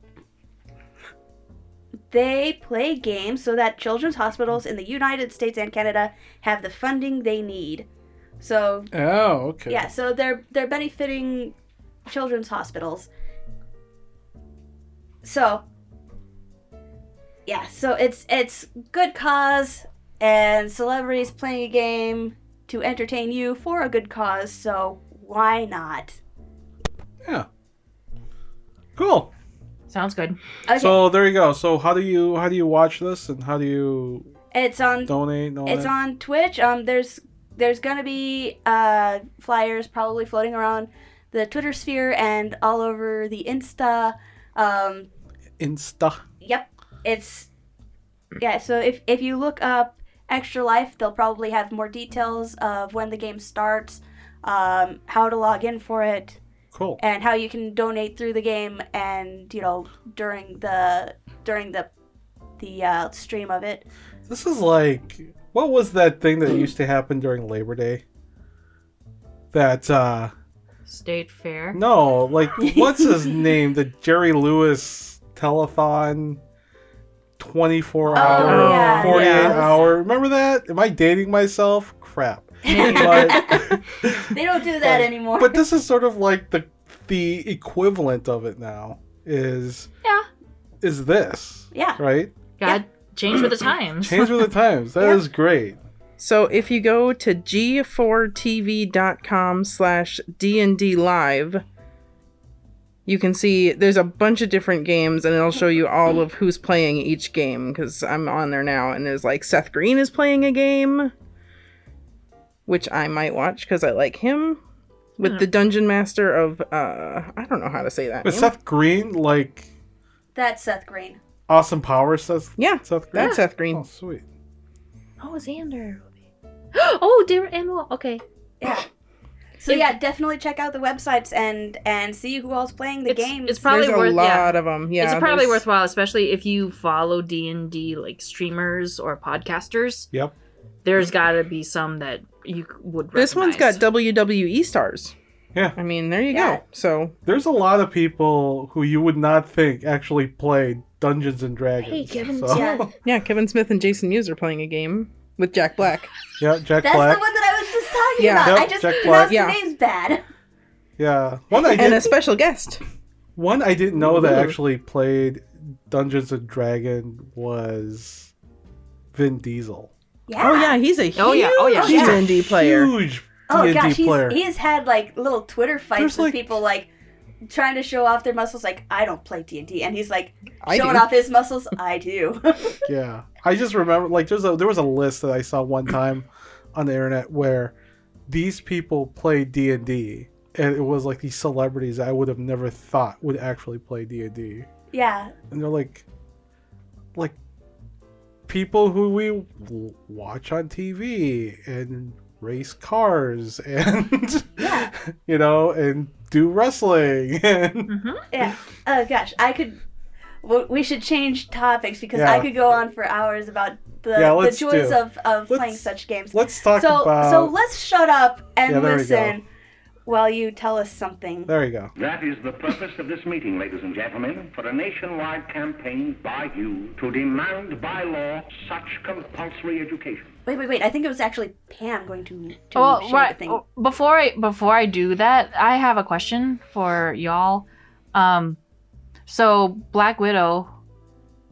they play games so that children's hospitals in the United States and Canada have the funding they need. So Oh, okay. yeah, so they're they're benefiting children's hospitals. So yeah, so it's it's good cause and celebrities playing a game to entertain you for a good cause, so why not? Cool. Sounds good. Okay. So there you go. So how do you how do you watch this and how do you it's on donate? And all it's that? on Twitch. Um there's there's gonna be uh flyers probably floating around the Twitter sphere and all over the Insta. Um Insta. Yep. It's yeah, so if if you look up Extra Life, they'll probably have more details of when the game starts, um, how to log in for it, Cool. and how you can donate through the game and, you know, during the during the the uh, stream of it. This is like what was that thing that used to happen during Labor Day? That uh State fair. no, like what's his name? The Jerry Lewis telethon 24 hour, Oh, yeah, 48 yeah. hour. Remember that? Am I dating myself? Crap. But They don't do that But- anymore. but this is sort of like the the equivalent of it now is Yeah. is this, yeah. right? God, change with the times. Change with the times. That is Yeah. great. So if you go to g4tv.com slash D&D live, you can see there's a bunch of different games and it'll show you all of who's playing each game because i'm on there now and there's like seth green is playing a game which i might watch because i like him with the dungeon master of uh i don't know how to say that But name. Seth Green, like That's Seth Green. Awesome Power, Seth. yeah Seth Green. that's seth green Oh, sweet. Oh, Xander. Oh, dear animal. Okay. Yeah. So yeah, definitely check out the websites and and see who all's playing the It's- games. it's probably there's a worth- yeah. lot of them yeah it's probably there's- worthwhile, especially if you follow D and D like streamers or podcasters. Yep. There's got to be some that you would. this one's got recognize. wwe stars Yeah. i mean there you Yeah. go so There's a lot of people who you would not think actually play Dungeons and Dragons. Hey, Kevin, yeah. yeah kevin smith and jason muse are playing a game with jack black yeah, Jack That's Black. the one that I was just talking Yeah. about. Yep, I just Jack pronounced Black. the names Oh, bad. Yeah, one I did. and a special guest One I didn't know that Ooh. actually played Dungeons and Dragon was Vin Diesel. Yeah. oh yeah he's a huge Oh, yeah. Oh, yeah. He's a d&d player Huge Oh D&D gosh, player. he's, he's had like little Twitter fights There's, with like- people like trying to show off their muscles. Like I don't play D and D, and he's like I showing do. off his muscles. I do. Yeah, I just remember like there's a there was a list that I saw one time on the internet where these people play D and D, and it was like these celebrities I would have never thought would actually play D and D, yeah, and they're like, like people who we w- watch on TV and race cars and Yeah. you know and do wrestling and Mhm. yeah. Oh gosh, I could. w- We should change topics because I Yeah. could go on for hours about the, Yeah, the let's joys do. of, of Let's playing such games. let's talk so about so let's shut up and Yeah, there we go. listen while you tell us something. there you go That is the purpose of this meeting, ladies and gentlemen, for a nationwide campaign by you to demand by law such compulsory education. Wait, wait, wait. I think it was actually Pam going to, to Well, share the right, thing. oh, before I before I do that, I have a question for y'all. Um, so Black Widow,